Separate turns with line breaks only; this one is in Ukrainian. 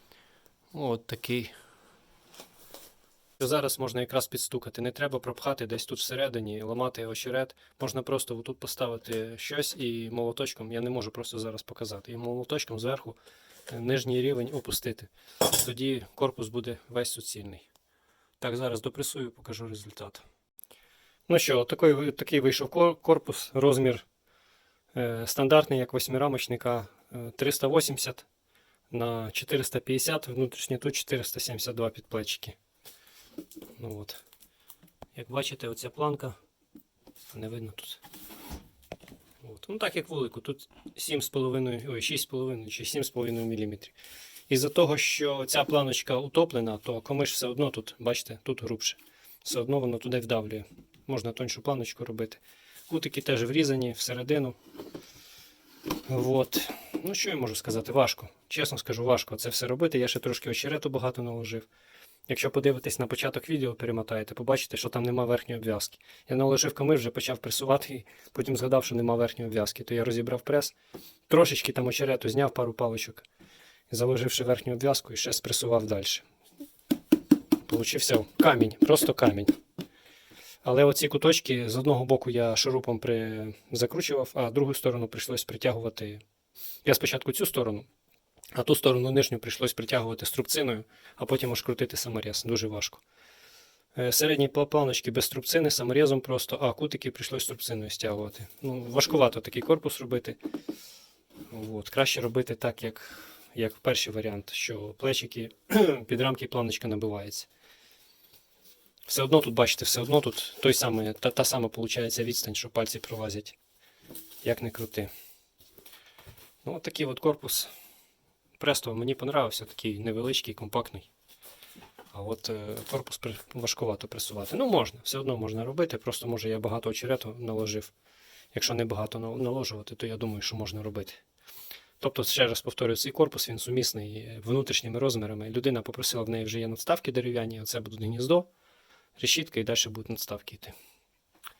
От такий. Зараз можна якраз підстукати. Не треба пропхати десь тут всередині, ламати очерет. Можна просто тут поставити щось і молоточком. Я не можу просто зараз показати. І молоточком зверху нижній рівень опустити. Тоді корпус буде весь суцільний. Так, зараз допресую, покажу результат. Ну що, такий, такий вийшов корпус, розмір е, стандартний, як восьмирамочника, е, 380 на 450, внутрішній тут 472 підплечики. Ну от. Як бачите, оця планка, не видно тут. От. Ну так як вулику, тут 7,5, ой, 6,5 чи 7,5 мм. Із-за того, що ця планочка утоплена, то комиш все одно тут, бачите, тут грубше. Все одно воно туди вдавлює. Можна тоншу планочку робити. Кутики теж врізані всередину. От. Ну, що я можу сказати? Важко. Чесно скажу, важко це все робити. Я ще трошки очерету багато наложив. Якщо подивитись на початок відео, перемотаєте, побачите, що там нема верхньої обв'язки. Я наложив камиш, вже почав пресувати, і потім згадав, що нема верхньої обв'язки. То я розібрав прес, трошечки там очерету зняв пару паличок, заложивши верхню обв'язку і ще спресував далі. Получився камінь, просто камінь. Але оці куточки з одного боку я шурупом при... закручував, а другу сторону прийшлось притягувати. Я спочатку цю сторону, а ту сторону нижню прийшлось притягувати струбциною, а потім аж крутити саморез. Дуже важко. Е, Середні планочки без струбцини, саморезом просто, а кутики прийшлось струбциною стягувати. Ну, важкувато такий корпус робити. От. Краще робити так, як, як перший варіант, що плечики під рамки планочка набивається. Все одно тут, бачите, все одно тут той самий, та, та сама виходить відстань, що пальці пролазять. Як не крути. Ну, от такий от корпус. Престо мені понравився, такий невеличкий, компактний. А от е, корпус важкувато пресувати. Ну, можна, все одно можна робити. Просто може я багато очерету наложив. Якщо не багато наложувати, то я думаю, що можна робити. Тобто, ще раз повторюю, цей корпус він сумісний е, внутрішніми розмірами. Людина попросила, в неї вже є надставки дерев'яні, оце буде гніздо решітка і далі будуть надставки йти.